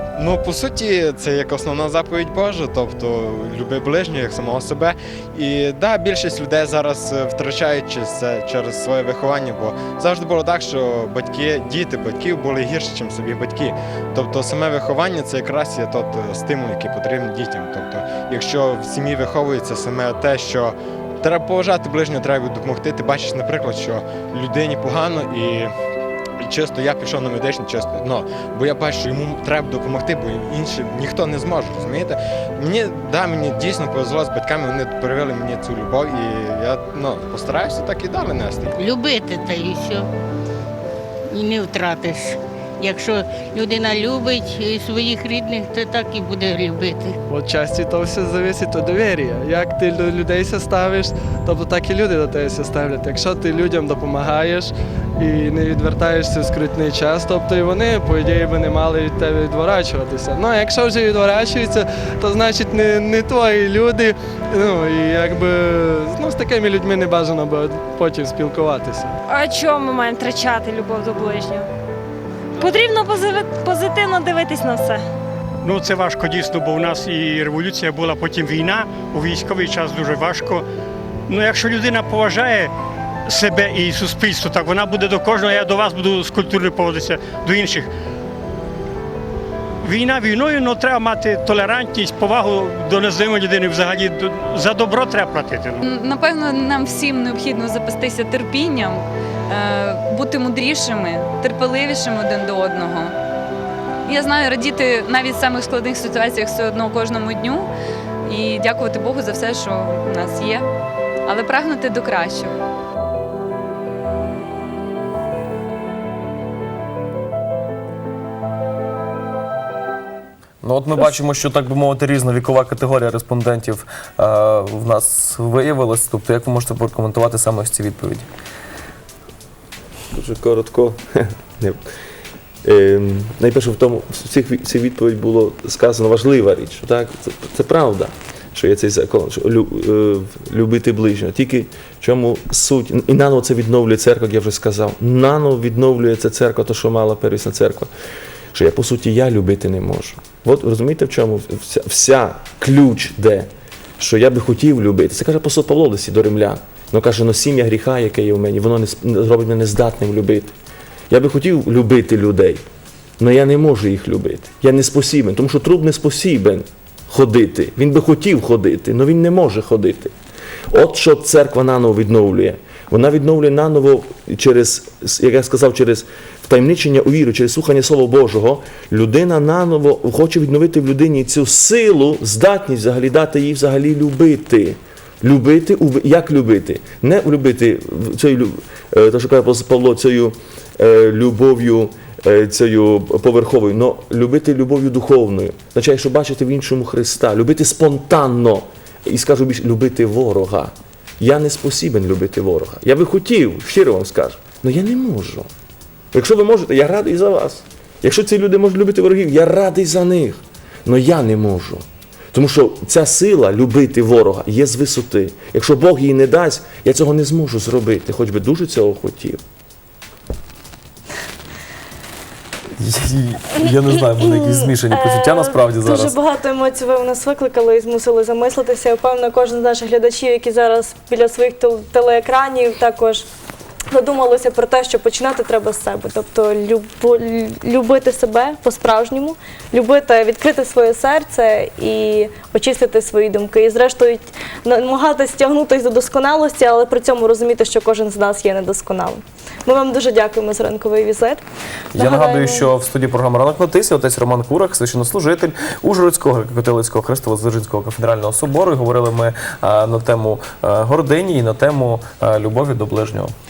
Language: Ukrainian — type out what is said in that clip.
Ну, по суті, це як основна заповідь Божа, тобто люби ближнього як самого себе. І да, більшість людей зараз е, втрачають це через своє виховання, бо завжди було так, що батьки, діти батьків були гірші, ніж собі батьки. Тобто саме виховання це якраз є тот е, стимул, який потрібен дітям. Тобто, якщо в сім'ї виховується саме те, що треба поважати ближнього, треба допомогти. Ти бачиш, наприклад, що людині погано і. Чисто я пішов на медичне, чисто ну, бо я бачу, що йому треба допомогти, бо іншим ніхто не зможе, розумієте? Мені да, мені дійсно повезло з батьками, вони привели мені цю любов, і я ну, постараюся так і далі нести. любити та і все. І не втратиш. Якщо людина любить е, своїх рідних, то так і буде любити. От часті то все залежить від довір'я. Як ти до людей ставиш, тобто так і люди до тебе ся ставлять. Якщо ти людям допомагаєш і не відвертаєшся в скрутний час, тобто і вони, по ідеї, би не мали від тебе відворачуватися. Ну а якщо вже відворачуються, то значить не, не твої люди. Ну і якби ну, з такими людьми не бажано би потім спілкуватися. А чому ми маємо втрачати любов до ближнього? Потрібно позитивно дивитись на все. Ну це важко дійсно, бо у нас і революція була, потім війна. У військовий час дуже важко. Ну, якщо людина поважає себе і суспільство, так вона буде до кожного, я до вас буду з культурою поводитися, до інших. Війна війною, але треба мати толерантність, повагу до незнайомої людини. Взагалі за добро треба платити. ну. Напевно, нам всім необхідно запастися терпінням, е, бути мудрішими, терпеливішими один до одного. Я знаю, радіти навіть в самих складних ситуаціях все одно кожному дню і дякувати Богу за все, що в нас є, але прагнути до кращого. Ну от ми бачимо, що так би мовити, різна вікова категорія респондентів е, в нас виявилась. Тобто, як ви можете прокоментувати саме ось ці відповіді? Дуже коротко. Ем, найперше в тому, в цих цій відповідь було сказано важлива річ. Так? Це, це правда, що є цей закон, що лю, е, любити ближнього. Тільки чому суть, і наново це відновлює церква, як я вже сказав. Наново відновлюється церква, то, що мала первісна церква. Що я, по суті, я любити не можу. От розумієте, в чому вся, вся ключ де? Що я би хотів любити. Це каже апостол Павло в листі до римлян. Він каже, ну сім'я гріха, яке є в мені, воно не зробить мене здатним любити. Я би хотів любити людей, але я не можу їх любити. Я не спосібен, тому що труп не спосібен ходити. Він би хотів ходити, але він не може ходити. От що церква наново відновлює. Вона відновлює наново через, як я сказав, через втаємничення у віру, через слухання Слова Божого. Людина наново хоче відновити в людині цю силу, здатність взагалі дати їй взагалі любити. Любити, як любити? Не любити цією, е, що каже Павло, цією е, любов'ю, е, цією поверховою, но любити любов'ю духовною. Означає, що бачити в іншому Христа, любити спонтанно. І скажу більше, любити ворога. Я не спосібен любити ворога. Я би хотів, щиро вам скажу, але я не можу. Якщо ви можете, я радий за вас. Якщо ці люди можуть любити ворогів, я радий за них. Але я не можу. Тому що ця сила любити ворога є з висоти. Якщо Бог її не дасть, я цього не зможу зробити, хоч би дуже цього хотів. Я не знаю, вони якісь змішані почуття насправді Е, Дуже багато емоцій ви в нас викликали і змусили замислитися. Я впевнена, кожен з наших глядачів, які зараз біля своїх телеекранів, також задумалися про те, що починати треба з себе. Тобто любо- любити себе по-справжньому, любити, відкрити своє серце і очистити свої думки. І зрештою намагатися тягнутися до досконалості, але при цьому розуміти, що кожен з нас є недосконалим. Ми вам дуже дякуємо за ранковий візит. Я нагадую, що в студії програми Ранок на тисі отець Роман Курак, священнослужитель Ужгородського греко-католицького Христово-Звержинського кафедрального собору. І говорили ми на тему гордині і на тему любові до ближнього.